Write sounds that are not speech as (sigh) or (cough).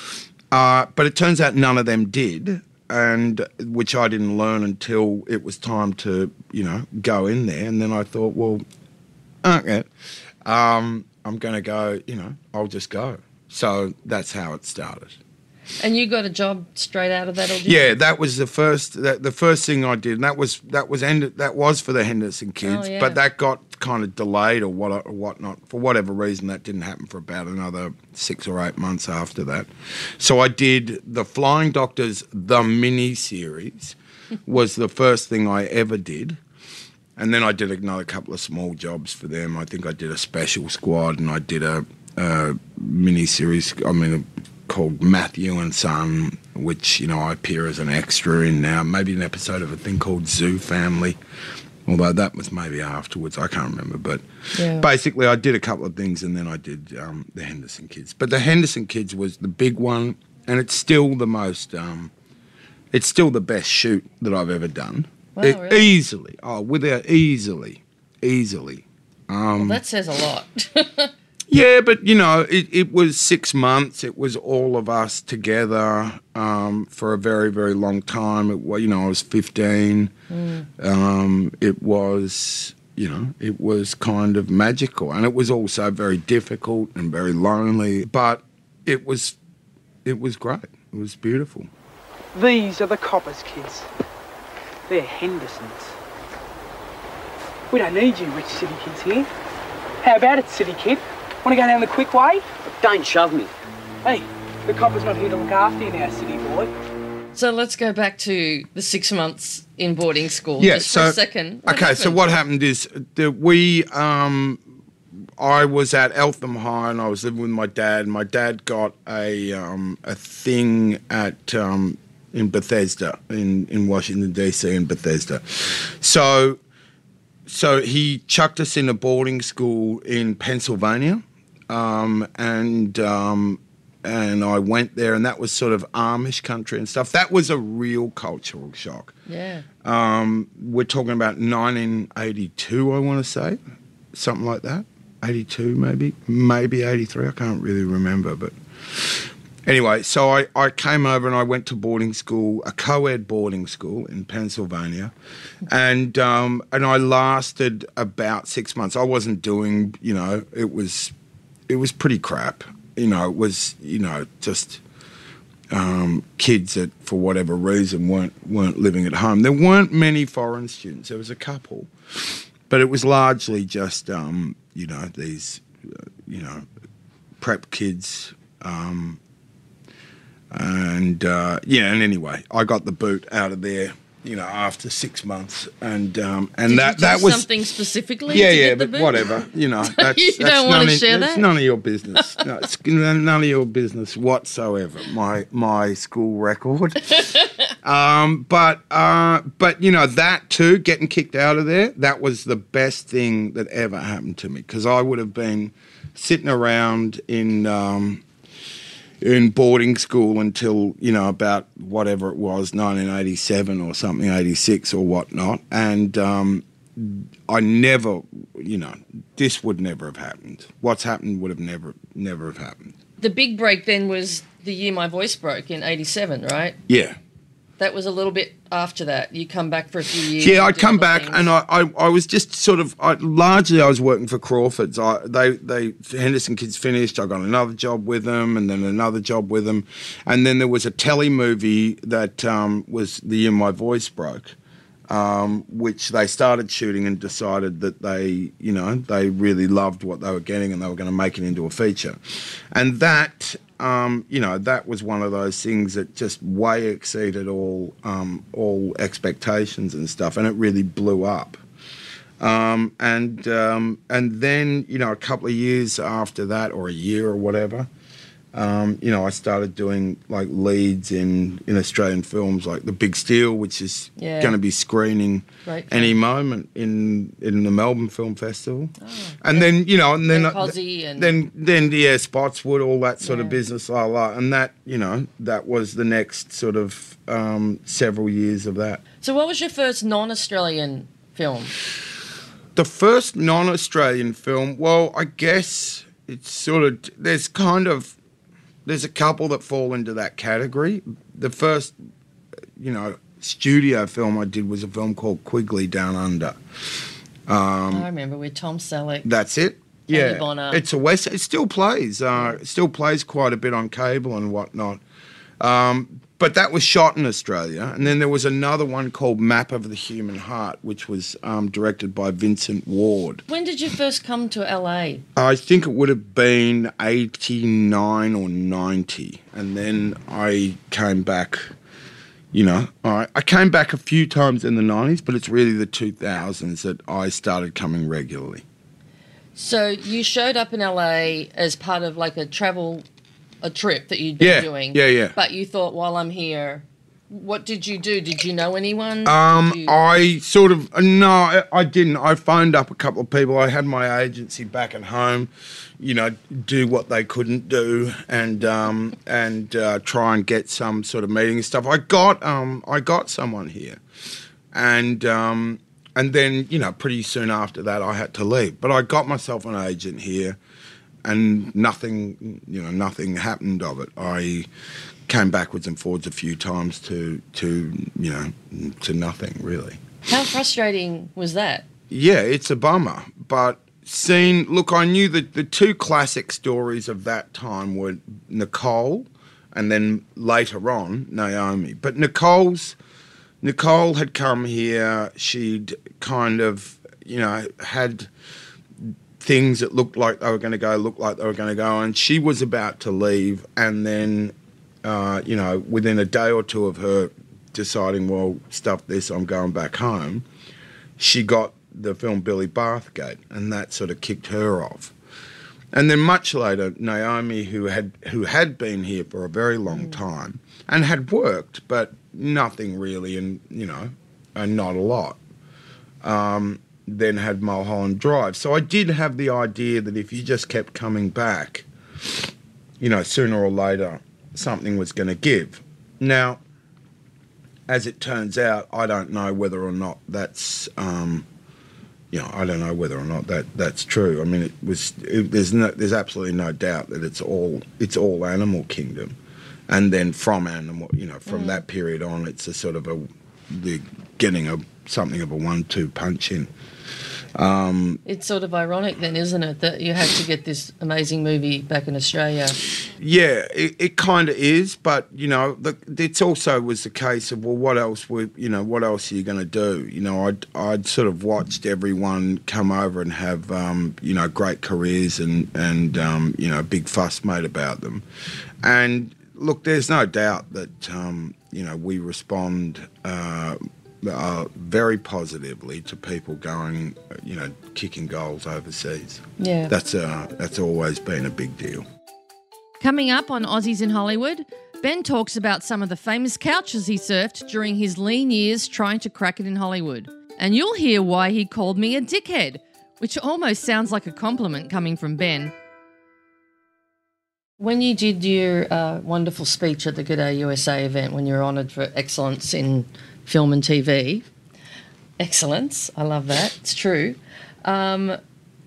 Uh, but it turns out none of them did, and which I didn't learn until it was time to, you know, go in there. And then I thought, well, okay, um, I'm going to go, you know, I'll just go. So that's how it started. And you got a job straight out of that audition? Yeah, that was the first that, the first thing I did, and that was that was ended that was for the Henderson kids, Oh, yeah. but that got kind of delayed or what or whatnot for whatever reason. That didn't happen for about another six or eight months after that. So I did the Flying Doctors the mini series (laughs) was the first thing I ever did. And then I did another couple of small jobs for them. I think I did a special squad and I did a, a mini series. I mean, called Matthew and Son, which you know I appear as an extra in now. Maybe an episode of a thing called Zoo Family, although that was maybe afterwards. I can't remember, but Yeah. basically I did a couple of things and then I did um, the Henderson Kids. But the Henderson Kids was the big one, and it's still the most. Um, it's still the best shoot that I've ever done. Wow, It- really? Easily, oh, without easily, easily. Well, that says a lot. (laughs) Yeah, but you know, it, it was six months. It was all of us together um, for a very, very long time. It, you know, I was 15. Um, it was, you know, it was kind of magical. And it was also very difficult and very lonely, but it was, it was great. It was beautiful. These are the Coppers kids. They're Hendersons. We don't need you rich city kids here. How about it, city kid? Want to go down the quick way? Don't shove me. Hey, the Coppers not here to look after you now, city boy. so let's go back to the six months in boarding school. Yeah, just so for a second. What okay, so what happened is that we, um, I was at Eltham High and I was living with my dad. My dad got a um, a thing at um, in Bethesda in in Washington DC in Bethesda, so so he chucked us in a boarding school in Pennsylvania, um, and um, and I went there, and that was sort of Amish country and stuff. That was a real cultural shock. Yeah. Um, we're talking about 1982, I want to say, something like that. 82, maybe, maybe 83. I can't really remember, but anyway, so I, I came over and I went to boarding school, a co-ed boarding school in Pennsylvania, and um, and I lasted about six months. I wasn't doing, you know, it was it was pretty crap. You know, it was you know just um, kids that for whatever reason weren't weren't living at home. There weren't many foreign students. There was a couple, but it was largely just um, you know these uh, you know prep kids. Um, and uh, yeah, and anyway, I got the boot out of there. You know, after six months, and um, and Did that that was something specifically. yeah, to yeah, get but whatever. You know, (laughs) that's, You that's don't none of, share it's that? none of your business. No, it's (laughs) none of your business whatsoever. My my school record. (laughs) um, but uh, but you know that too, getting kicked out of there, that was the best thing that ever happened to me because I would have been sitting around in. Um, in boarding school until you know about whatever it was 1987 or something 86 or whatnot. And um, i never you know this would never have happened. What's happened would have never never have happened. The big break then was the year my voice broke in '87, right? yeah. That was a little bit after that. You come back for a few years. yeah i'd come back things. and I, I, I was just sort of I, largely i was working for crawford's I, they they henderson kids finished i got another job with them and then another job with them and then there was a telly movie that um, was the year my voice broke um, which they started shooting and decided that they, you know, they really loved what they were getting and they were going to make it into a feature. And that, um, you know, that was one of those things that just way exceeded all um, all expectations and stuff, and it really blew up. Um, and um, and then, you know, a couple of years after that, or a year or whatever, um, you know, I started doing like leads in, in Australian films like The Big Steal, which is Yeah. going to be screening Great any film. moment in in the Melbourne Film Festival. and then you know, and then And and- then then yeah, Spotswood, all that sort of business, la la, and that you know that was the next sort of um, several years of that. So, what was your first non-Australian film? the first non-Australian film. Well, I guess it's sort of there's kind of there's a couple that fall into that category. The first, you know, studio film I did was a film called Quigley Down Under. I remember with Tom Selleck. That's it. Yeah, it's a west. It still plays. Uh, it still plays quite a bit on cable and whatnot. Um, but that was shot in Australia, and then there was another one called Map of the Human Heart, which was um, directed by Vincent Ward. When did you first come to LA? I think it would have been eighty nine or ninety, and then I came back. You know, I, I came back a few times in the nineties, but it's really the two thousands that I started coming regularly. So you showed up in LA as part of like a travel, a trip that you'd been Yeah, doing. yeah, yeah. But you thought, while I'm here, what did you do? Did you know anyone? Um, you- I sort of no, I, I didn't. I phoned up a couple of people. I had my agency back at home, you know, do what they couldn't do, and um, and uh, try and get some sort of meeting and stuff. I got um, I got someone here, and um, and then you know, pretty soon after that, I had to leave. But I got myself an agent here, and nothing, you know, nothing happened of it. I came backwards and forwards a few times to to you know to nothing really. How frustrating was that? Yeah, it's a bummer, but seeing look, I knew that the two classic stories of that time were Nicole, and then later on Naomi. But Nicole's Nicole had come here. She'd kind of you know had things that looked like they were going to go, looked like they were going to go, and she was about to leave, and then uh, you know within a day or two of her deciding, well, stuff this, I'm going back home she got the film Billy Bathgate, and that sort of kicked her off. And then much later, Naomi, who had who had been here for a very long time and had worked, but nothing really, and you know, and not a lot. Um, then had Mulholland Drive. So I did have the idea that if you just kept coming back, you know, sooner or later something was going to give. Now, as it turns out, I don't know whether or not that's, um, you know, I don't know whether or not that that's true. I mean, it was it, there's no there's absolutely no doubt that it's all it's all animal kingdom, and then from animal, you know, from that period on, it's a sort of a the getting a something of a one-two punch in. It's sort of ironic then, isn't it, that you had to get this amazing movie back in Australia? Yeah, it, it kind of is, but you know, the, it's also was the case of well, what else were you know, what else are you going to do? You know, I'd I'd sort of watched everyone come over and have um, you know great careers and and um, you know big fuss made about them, and look, there's no doubt that um, you know we respond. Uh, uh, very positively to people going, you know, kicking goals overseas. Yeah. That's uh, that's always been a big deal. Coming up on Aussies in Hollywood, Ben talks about some of the famous couches he surfed during his lean years trying to crack it in Hollywood. And you'll hear why he called me a dickhead, which almost sounds like a compliment coming from Ben. When you did your uh, wonderful speech at the G'day USA event, when you were honoured for excellence in film and TV, excellence, I love that, it's true. Um,